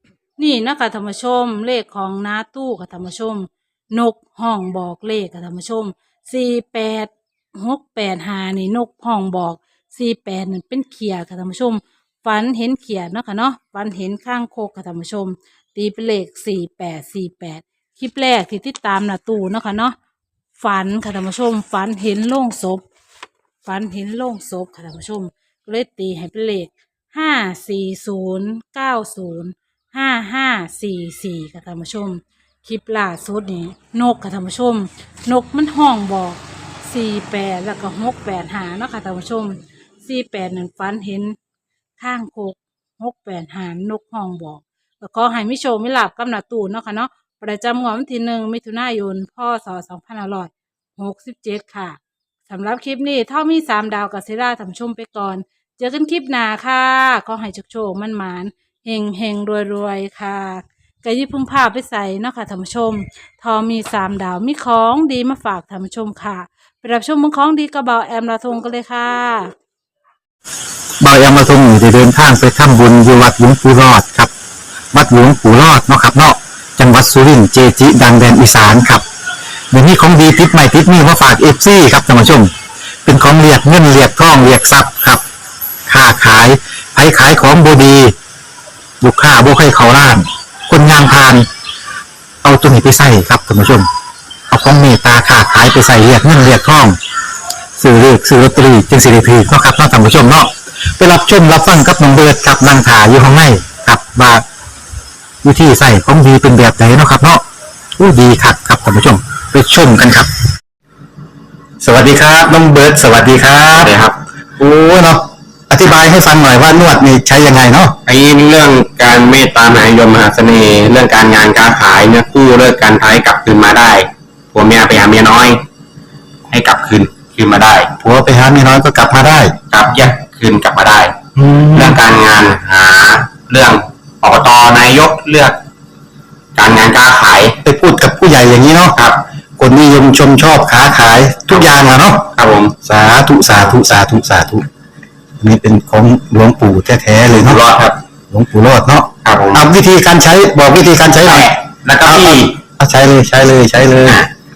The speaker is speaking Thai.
นี่นะคะธรรมชมเลขของนาตู้ค่ะธรรมชม นกห้องบอกเลขค่ะธรรมชมสี่แปดหกแปดหานี่นกห้องบอกสี่แปดนั่นเป็นเขียดค่ะธรรมชม ฝันเห็นเขียดเนาะค่ะเนาะฝันเห็นข้างโคกค่ะธรรมชม ตีเป็นเลขสี่แปดสี่แปดคลิปแรกที่ติดตามนาตู้เนาะค่ะเนาะฝันค่ะธรรมชม ฝันเห็นโล่งศพฝันเห็นโล่งศพค่ะท่านผู้ชมก็เลยตีให้เป็นเลขห้าสี่ศูนย์เก้าศูนย์ห้าห้าสี่สี่ค่ะท่านผู้ชม คลิปล่าสุดนี่นกค่ะท่านผู้ชม นกมันห้องบอกสี่แปดแล้วก็หกแปดหาเนาะค่ะท่านผู้ชมสี่แปดหนึ่งฝันเห็น ข้างโคกหกแปดหานกห้องบอก แล้วก็ให้มิโชคมิหลับกับหนาตูนเนาะค่ะเนาะประจำงวดวันที่หนึ่งมิถุนายนพศสองพันห้าร้อยหกสิบเจ็ดค่ะสำหรับคลิปนี้เท่ามีสามดาวกับเซราทำชมไปก่อน เจอกันคลิปหน้าค่ะขอให้โชคๆมันหมานเฮงเฮงรวยรวยค่ะก็อยิพึ่งพาไปใส่เนาะค่ะท่านผู้ชม ทอมีสามดาวมีของดีมาฝากท่านผู้ชมค่ะ ไปรับชมมือของดีกระเบาแอมลาทงกันเลยค่ะ บายามาทรงอยู่ได้เดินทางไปทำบุญอยู่วัดหลวงปู่รอดครับ วัดหลวงปู่รอดเนาะครับเนาะจังหวัดสุรินทร์เจจิดังแดนอีสานครับเดี๋ยวนี้ของดีติดใหม่ติดนี่มาฝากเอฟซีครับท่านผู้ชม เป็นของเรียกเงินเรียกทองเรียกทรัพย์ครับค้าขายไผขายของบดีลูกค้าบ่ให้เขาร้าน คนงานพาน เอาตัวนี้ไปใส่ครับท่านผู้ชม เอาของเมตตาค้าขายไปใส่เรียกเงินเรียกทอง ซื้อเลขซื้อลอตเตอรี่จึงสิริพีเนาะครับเนาะท่านผู้ชมเนาะไปรับชมรับฟังกับน้องเบิร์ดกับนางถาอยู่ข้างในกับว่าวิธีใส่ของดีเป็นแบบไหนเนาะครับเนาะอู้ดีคักครับท่านผู้ชมไปชมกันครับ สวัสดีครับน้องเบิร์ดสวัสดีครับสวัสดีครับโอ้เนาะอธิบายให้ฟังหน่อยว่านวดนี่ใช้ยังไงเนาะไอ้เรื่องการเมตตามหานิยมมหาเสน่ห์เรื่องการงานการขายเนี่ยกู้เลิกการท้ายกลับคืนมาได้ผัวเมียไปหาเมียน้อย ให้กลับคืน คืนมาได้ผัวไปหาเมียน้อยก็กลับมาได้กลับแยกคืนกลับมาได้แล้เรื่วองการงานหาเรื่องอบตนายกเลือก การงานการขายไปพูดกับผู้ใหญ่อย่างนี้เนาะครับ คนนิยมชมชอบค้าขายทุกอย่างอะเนาะครับผมสาธุสาธุสาธุสาธุอันนี้เป็นของหลวงปู่แท้ๆเลยอยู่เนาะรอดครับ หลวงปู่รอดเนาะครับผมเอาวิธีการใช้บอกวิธีการใช้หน่อย แตะแล้วก็บี้เอาใช้เลยใช้เลยใช้เลย